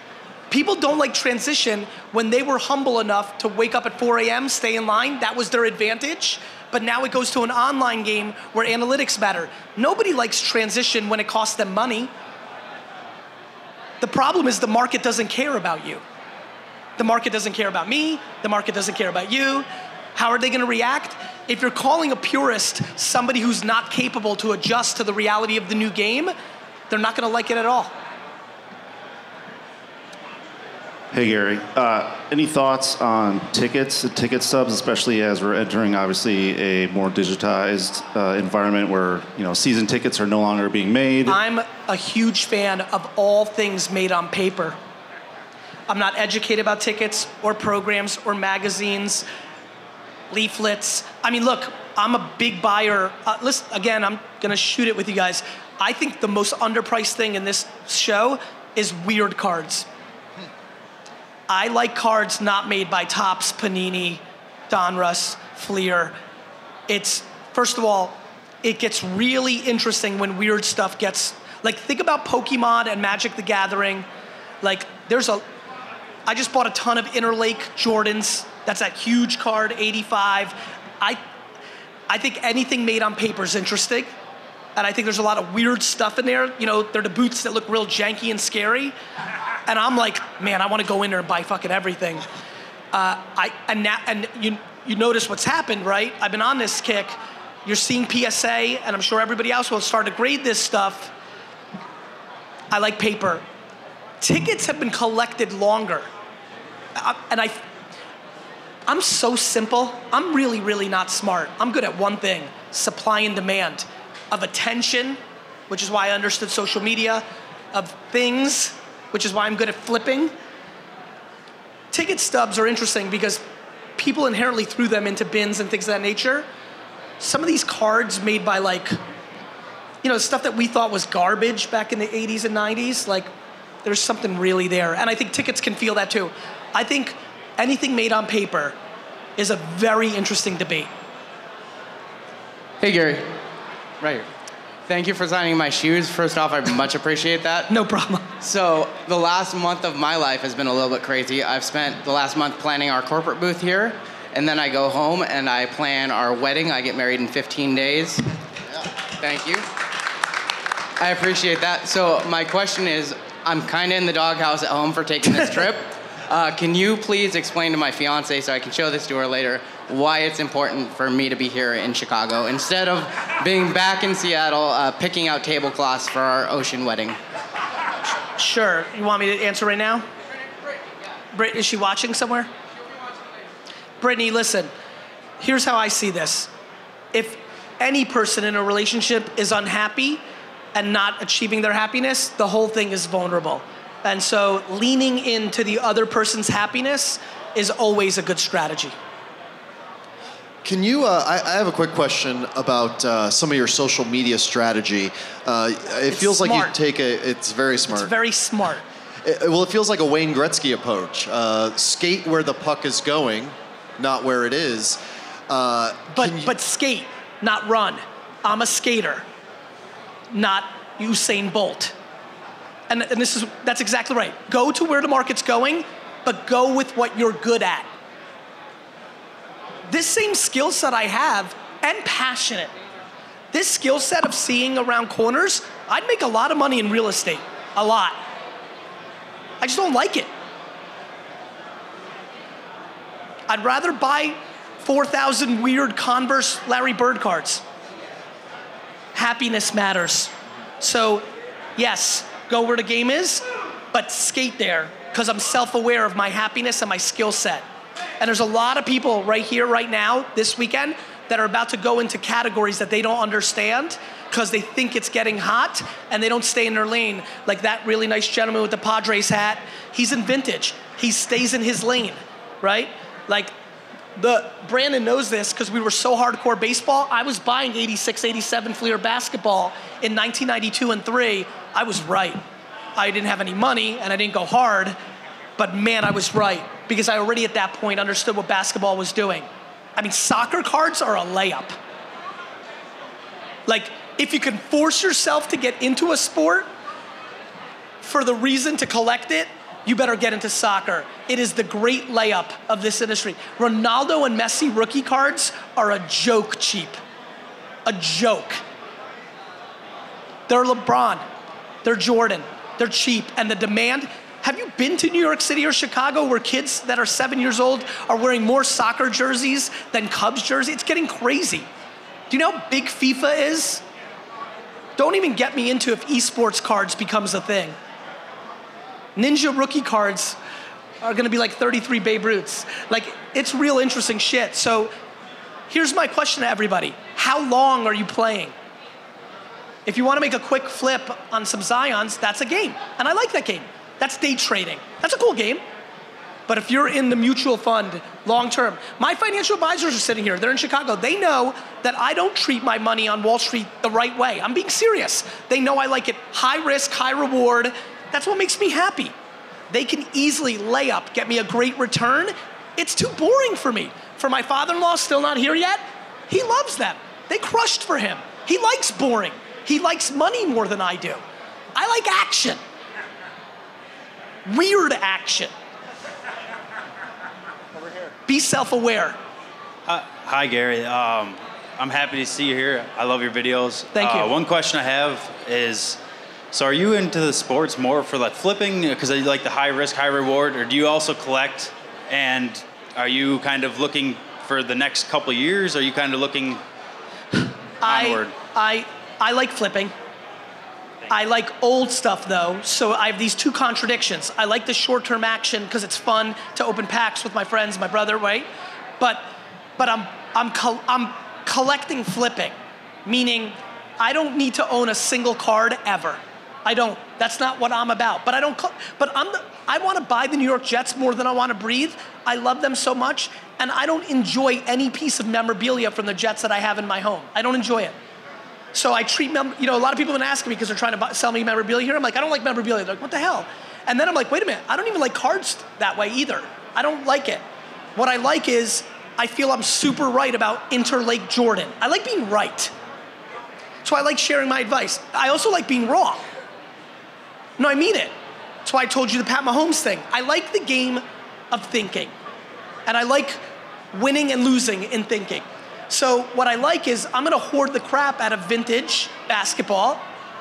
People don't like transition when they were humble enough to wake up at 4 a.m., stay in line. That was their advantage. But now it goes to an online game where analytics matter. Nobody likes transition when it costs them money. The problem is the market doesn't care about you. The market doesn't care about me. The market doesn't care about you. How are they going to react? If you're calling a purist somebody who's not capable to adjust to the reality of the new game, they're not going to like it at all. Hey Gary, uh, any thoughts on tickets, ticket stubs, especially as we're entering obviously a more digitized uh, environment where you know season tickets are no longer being made. I'm a huge fan of all things made on paper. I'm not educated about tickets or programs or magazines, leaflets. I mean, look, I'm a big buyer. Uh, listen, again, I'm gonna shoot it with you guys. I think the most underpriced thing in this show is weird cards. I like cards not made by Topps, Panini, Donruss, Fleer. It's first of all, it gets really interesting when weird stuff gets like think about Pokemon and Magic the Gathering. Like there's a I just bought a ton of Interlake Jordans. That's that huge card, 85. I I think anything made on paper is interesting. And I think there's a lot of weird stuff in there. You know, they're the boots that look real janky and scary. And I'm like, man, I want to go in there and buy fucking everything. Uh, I and now and you you notice what's happened, right? I've been on this kick. You're seeing PSA, and I'm sure everybody else will start to grade this stuff. I like paper. Tickets have been collected longer, I, and I. I'm so simple. I'm really, really not smart. I'm good at one thing: supply and demand, of attention, which is why I understood social media, of things, which is why I'm good at flipping. Ticket stubs are interesting because people inherently threw them into bins and things of that nature. Some of these cards made by like, you know, stuff that we thought was garbage back in the 80s and 90s, like there's something really there. And I think tickets can feel that too. I think anything made on paper is a very interesting debate. Hey, Gary. Right. Thank you for signing my shoes. First off, I much appreciate that. No problem. So, the last month of my life has been a little bit crazy. I've spent the last month planning our corporate booth here, and then I go home and I plan our wedding. I get married in 15 days. Thank you. I appreciate that. So, my question is I'm kind of in the doghouse at home for taking this trip. Uh, can you please explain to my fiance so I can show this to her later why it's important for me to be here in Chicago instead of being back in Seattle uh, picking out tablecloths for our ocean wedding? Sure. You want me to answer right now? Brit, is she watching somewhere? Brittany, listen. Here's how I see this. If any person in a relationship is unhappy and not achieving their happiness, the whole thing is vulnerable. And so leaning into the other person's happiness is always a good strategy. Can you? Uh, I, I have a quick question about uh, some of your social media strategy. Uh, it feels like you take a. It's very smart. It's very smart. It- well, it feels like a Wayne Gretzky approach. Uh, skate where the puck is going, not where it is. Uh, But but skate, not run. I'm a skater, not Usain Bolt. And, and this is that's exactly right. Go to where the market's going, but go with what you're good at. This same skill set I have and passionate. This skill set of seeing around corners, I'd make a lot of money in real estate. A lot. I just don't like it. I'd rather buy 4,000 weird Converse Larry Bird cards. Happiness matters. So, yes, go where the game is, but skate there because I'm self aware of my happiness and my skill set. And there's a lot of people right here, right now, this weekend, that are about to go into categories that they don't understand because they think it's getting hot and they don't stay in their lane. Like that really nice gentleman with the Padres hat, he's in vintage. He stays in his lane, right? Like the Brandon knows this because we were so hardcore baseball. I was buying 86, 87 Fleer basketball in 1992 and 3. I was right. I didn't have any money and I didn't go hard, but man, I was right because I already at that point understood what basketball was doing. I mean, soccer cards are a layup. Like, if you can force yourself to get into a sport for the reason to collect it, you better get into soccer. It is the great layup of this industry. Ronaldo and Messi rookie cards are a joke cheap. A joke. They're LeBron, they're Jordan, they're cheap, and the demand. Have you been to New York City or Chicago where kids that are seven years old are wearing more soccer jerseys than Cubs jerseys? It's getting crazy. Do you know how big FIFA is? Don't even get me into if esports cards becomes a thing. Ninja rookie cards are gonna be like 33 Babe Ruths. Like, it's real interesting shit. So, here's my question to everybody How long are you playing? If you wanna make a quick flip on some Zions, that's a game. And I like that game. That's day trading. That's a cool game. But if you're in the mutual fund long term, my financial advisors are sitting here. They're in Chicago. They know that I don't treat my money on Wall Street the right way. I'm being serious. They know I like it high risk, high reward. That's what makes me happy. They can easily lay up, get me a great return. It's too boring for me. For my father in law, still not here yet, he loves them. They crushed for him. He likes boring. He likes money more than I do. I like action. Weird action. Over here. Be self aware. Hi, hi, Gary. Um, I'm happy to see you here. I love your videos. Thank you. Uh, one question I have is, so are you into the sports more for like flipping because you like the high risk, high reward, or do you also collect? And are you kind of looking for the next couple years? Are you kind of looking onward? I, I, I like flipping. I like old stuff though, so I have these two contradictions. I like the short term action because it's fun to open packs with my friends, my brother, right? But, but I'm, I'm, col- I'm collecting flipping, meaning I don't need to own a single card ever. I don't. That's not what I'm about. But I don't. But I'm. The, I want to buy the New York Jets more than I want to breathe. I love them so much, and I don't enjoy any piece of memorabilia from the Jets that I have in my home. I don't enjoy it. So I treat, mem- you know, a lot of people have been asking me because they're trying to buy, sell me memorabilia here. I'm like, I don't like memorabilia. They're like, what the hell? And then I'm like, wait a minute, I don't even like cards that way either. I don't like it. What I like is I feel I'm super right about Interlake Jordan. I like being right. So I like sharing my advice. I also like being wrong. No, I mean it. That's why I told you the Pat Mahomes thing. I like the game of thinking. And I like winning and losing in thinking. So what I like is I'm gonna hoard the crap out of vintage basketball.